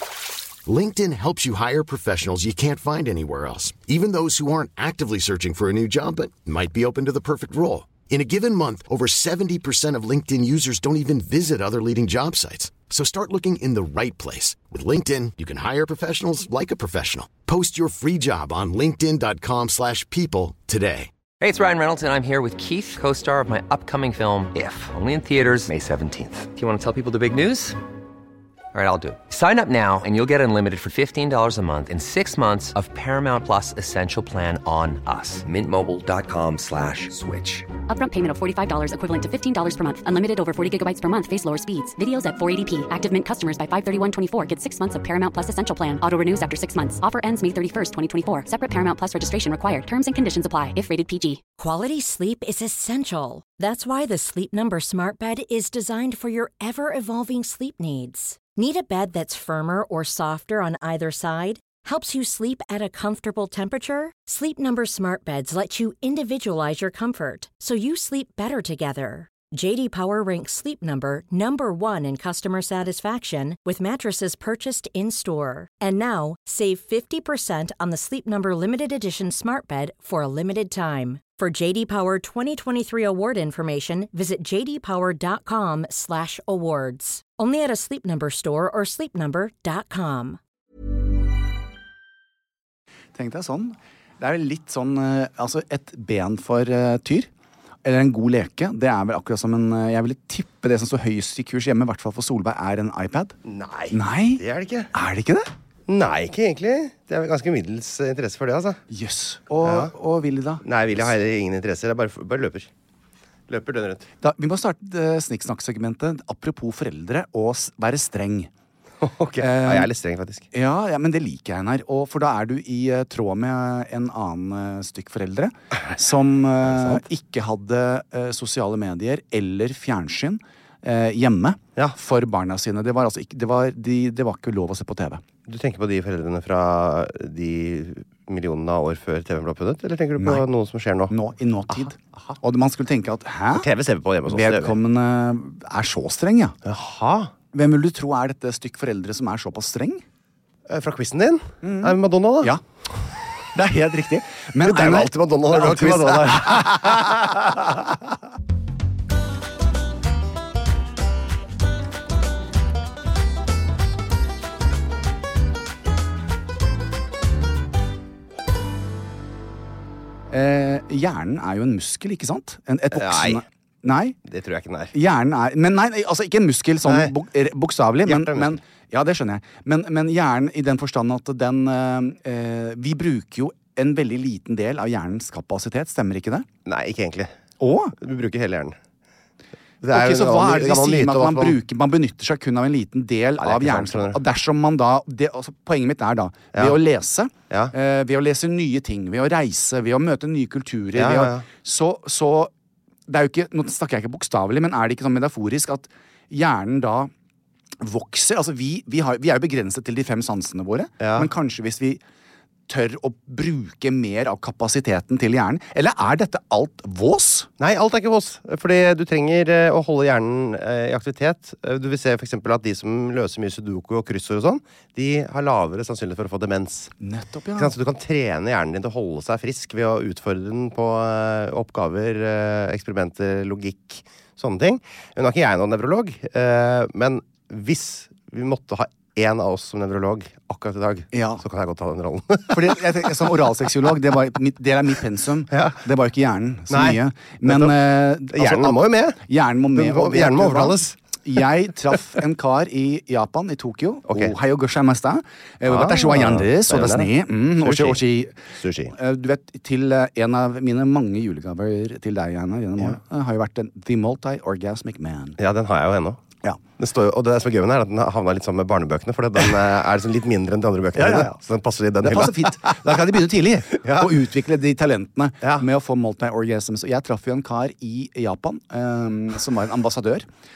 LinkedIn helps you hire professionals you can't find anywhere else, even those who aren't actively searching for a new job but might be open to the perfect role. In a given month, over 70% of LinkedIn users don't even visit other leading job sites. So start looking in the right place. With LinkedIn, you can hire professionals like a professional. Post your free job on linkedin.com/people slash people today. Hey, it's Ryan Reynolds, and I'm here with Keith, co star of my upcoming film, If, only in theaters, May 17th. Do you want to tell people the big news? All right, I'll do it. Sign up now and you'll get unlimited for $15 a month in six months of Paramount Plus Essential Plan on us. Mintmobile.com slash switch. Upfront payment of $45 equivalent to $15 per month. Unlimited over 40 gigabytes per month. Face lower speeds. Videos at 480p. Active Mint customers by 531.24 get six months of Paramount Plus Essential Plan. Auto renews after six months. Offer ends May 31st, 2024. Separate Paramount Plus registration required. Terms and conditions apply if rated PG. Quality sleep is essential. That's why the Sleep Number Smart Bed is designed for your ever evolving sleep needs. Need a bed that's firmer or softer on either side? Helps you sleep at a comfortable temperature? Sleep Number Smart Beds let you individualize your comfort so you sleep better together. JD Power ranks Sleep Number number 1 in customer satisfaction with mattresses purchased in-store. And now, save 50% on the Sleep Number limited edition Smart Bed for a limited time. For JD Power 2023 award information, visit jdpower.com/awards. Only at a Sleep Number store or sleepnumber.com. Tenk deg sånn. Det er litt sånn eh, Altså, et ben for eh, tyr. Eller en god leke. Det er vel akkurat som en eh, Jeg ville tippe det som står høyest i kurs hjemme, i hvert fall for Solveig, er en iPad. Nei, Nei? det er det ikke. Er det ikke det? Nei, ikke egentlig. Det er ganske middels eh, interesse for det, altså. Jøss. Og, og Willy, da? Nei, Willy har heller ingen interesse. Det er bare, bare løper. Løper døgnet rundt. da? Vi må starte eh, snikksnakk-segmentet. Apropos foreldre og s være streng. Ok, ja, Jeg er litt streng, faktisk. Ja, ja, men det liker jeg, Einar. Og for da er du i eh, tråd med en annen eh, stykk foreldre som eh, ikke hadde eh, sosiale medier eller fjernsyn eh, hjemme Ja. for barna sine. Det var, altså ikke, det, var, de, det var ikke lov å se på TV. Du tenker på de foreldrene fra de millionene av år før TV ble oppfunnet? Eller tenker du på noe som skjer nå? Nå, I nåtid. Og man skulle tenke at hæ? TV ser vi på hjemme hos oss. det sånn gjør vi. Vedkommende er så streng, ja. Jaha. Hvem vil du tro er dette stykk foreldre som er såpass streng? Eh, Fra quizen din? Er det Madonna, da? Mm. Ja. Det er helt riktig. Men Det er jo Einar- alltid Madonna når Det er du har alltid quiz. Madonna. Eh, hjernen er jo en muskel, ikke sant? En, et voksende... Nei. Det tror jeg ikke den er. Hjernen er Men nei, nei, altså ikke en muskel sånn Nei. bok- er- bokstavelig, men, Hjertet er en men Ja, det skjønner jeg. Men, men hjernen i den forstand at den eh, eh, Vi bruker jo en veldig liten del av hjernens kapasitet, stemmer ikke det? Nei, ikke egentlig. Og Du bruker hele hjernen. Det Ok, så en hva gammel- er det de gammel sier myte med om at man, bruker, man benytter seg kun av en liten del det er av ikke hjernen? sant, skjønner du. Og dersom man da det, altså, Poenget mitt er da ved å lese, Ja. eh, ved å lese nye ting, ved å reise, ved å møte nye kulturer Ja, ved ja, å, ja. Så, så det er jo ikke, Nå snakker jeg ikke bokstavelig, men er det ikke sånn metaforisk at hjernen da vokser? Altså Vi, vi, har, vi er jo begrenset til de fem sansene våre, Ja. men kanskje hvis vi tør å bruke mer av kapasiteten til hjernen? Eller er dette alt vås? Nei, alt er ikke vås. Fordi du trenger eh, å holde hjernen eh, i aktivitet. Eh, Du vil se for eksempel at de som løser mye sudoku og kryssord og sånn, de har lavere sannsynlighet for å få demens. Nettopp, Ikke sant? Så du kan trene hjernen din til å holde seg frisk ved å utfordre den på eh, oppgaver, eh, eksperimenter, logikk, sånne ting. Nå er ikke jeg noen nevrolog, eh, men hvis vi måtte ha én av oss som nevrolog akkurat i dag, Ja. Altså, så kan jeg godt ta den rollen. Fordi jeg tenker, Som oralseksuolog, det, var mitt- det er mitt pensum. Det var jo ikke hjernen så Nei, mye. Men eh, Hjernen må jo med. Hjernen må med. Den må- og vet hjernen må du hva? overtales. Jeg traff en kar i Japan, i Tokyo. Oh, Ok. Ohio goshaimasta. Eh, Ah, watashiwa yandesu, det er wadasni. det. Mm, oshi, Sushi. oshi. Sushi. Eh, Du vet, til eh, en av mine mange julegaver til deg, Einar, gjennom årene, eh, har jo vært en The Multi-Orgasmic Man. Ja, den har jeg jo ennå. Ja. Den står jo, og det som er gøy med den, er at den havna litt sammen med barnebøkene. For den eh, er liksom litt mindre enn de andre bøkene. Ja, ja, ja. dine, Så den passer i den Det hylla. passer fint. Da kan de begynne tidlig Ja. å utvikle de talentene Ja. med å få multi-orgasms. Og Jeg traff jo en kar i Japan ehm, som var en ambassadør.